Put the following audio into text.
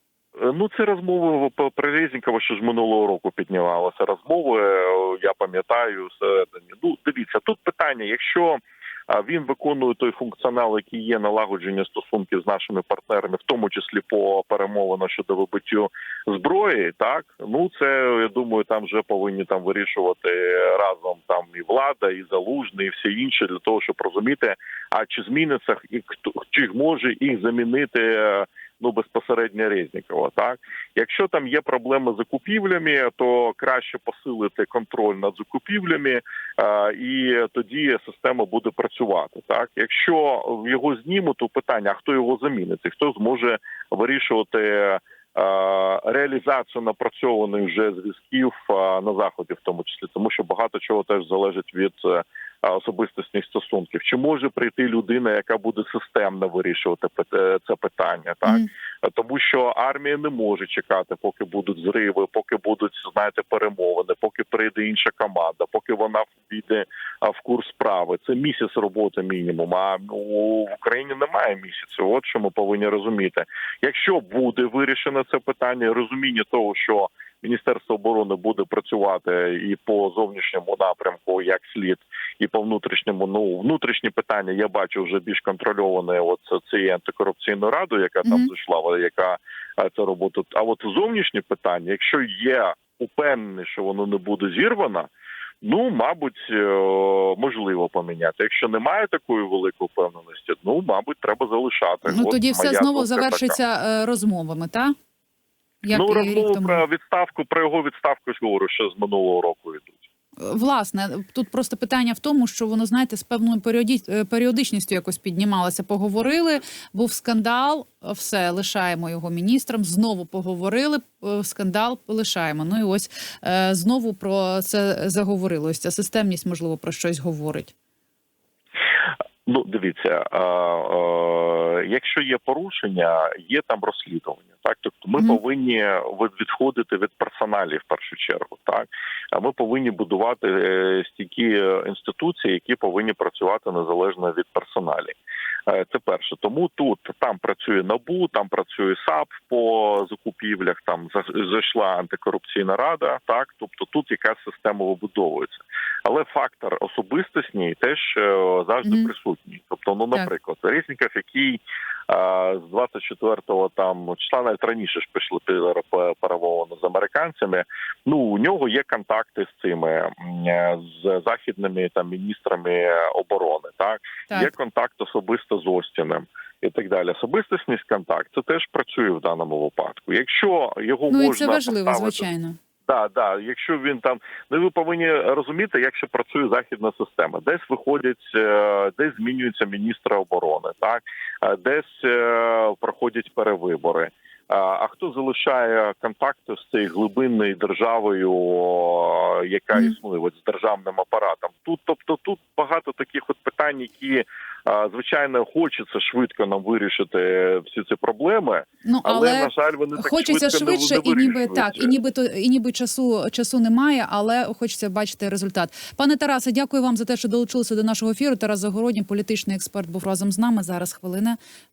Е, Ну, це розмови про Резнікова, що ж минулого року піднімалися розмови. е, Я пам'ятаю. Ну, дивіться, тут питання: якщо він виконує той функціонал, який є налагодження стосунків з нашими партнерами, в тому числі по перемовинах щодо вибиттю зброї, так ну це я думаю, там вже повинні там вирішувати разом там і влада, і залужний, і все інше для того, щоб розуміти, а чи зміниться і хто чи може їх замінити. Ну, безпосередньо Резнікова, так якщо там є проблеми з закупівлями, то краще посилити контроль над закупівлями, е, і тоді система буде працювати. Так, якщо його знімуть, то питання: а хто його замінить? І хто зможе вирішувати е, реалізацію напрацьованих вже зв'язків е, на заході, в тому числі, тому що багато чого теж залежить від особистісних стосунків. Чи може прийти людина, яка буде системно вирішувати е, це питання? Так Мгм. тому що армія не може чекати, поки будуть зриви, поки будуть знаєте перемовини, поки прийде інша команда, поки вона війде в курс справи. Це місяць роботи мінімум. А ну, в Україні немає місяця. От що ми повинні розуміти. Якщо буде вирішено це питання, розуміння того, що Міністерство оборони буде працювати і по зовнішньому напрямку як слід, і по внутрішньому. Ну внутрішні питання я бачу вже більш контрольоване. От цією антикорупційною радою, яка там Мгм. зайшла, яка це роботу. А от зовнішні питання, якщо є упевнений, що воно не буде зірвано. Ну, мабуть, е, можливо поміняти. Якщо немає такої великої впевненості, ну мабуть, треба залишати. Ну От тоді все знову така. завершиться е, розмовами, та? Як ну тому. про відставку, про його відставку ж говорю, що з минулого року йдуть. Власне, тут просто питання в тому, що воно знаєте з певною е, періодичністю якось піднімалося. Поговорили, був скандал, все лишаємо його міністром. Знову поговорили. е, Скандал лишаємо. Ну і ось е, знову про це заговорилось. Ця системність, можливо, про щось говорить. Ну, дивіться, а, а, якщо є порушення, є там розслідування. Так, тобто ми mm. повинні від- відходити від персоналів в першу чергу. Так, а ми повинні будувати е, стійкі е, інституції, які повинні працювати незалежно від персоналів. Е, Це перше. Тому тут там працює набу, там працює САП по закупівлях. Там зайшла антикорупційна рада. Так, тобто тут якась система вибудовується. Але фактор особистості теж е, завжди Мгм. присутній. Тобто, ну, наприклад, Резніков, який е, з 24-го там числа навіть раніше ж пішли пере- перемовини з американцями. Ну у нього є контакти з цими з західними там міністрами оборони. Так, Так. є контакт особисто з Остіним. І так далі, особистісність контакт це теж працює в даному випадку. Якщо його Ну і це важливо, поставити звичайно. Да, да. Якщо він там, ну ви повинні розуміти, як ще працює західна система. Десь виходять, е, десь змінюються міністри оборони, так Е, десь е, проходять перевибори. А хто залишає контакти з цією глибинною державою, яка існує от, з державним апаратом? Тут, тобто, тут багато таких от питань, які звичайно хочеться швидко нам вирішити всі ці проблеми, Ну але, але, на жаль, вони так хочеться швидко швидше, не і ніби так, і ніби то і ніби часу часу немає, але хочеться бачити результат. Пане Тарасе, дякую вам за те, що долучилися до нашого ефіру. Тарас Загородній, політичний експерт, був разом з нами. Зараз хвилина.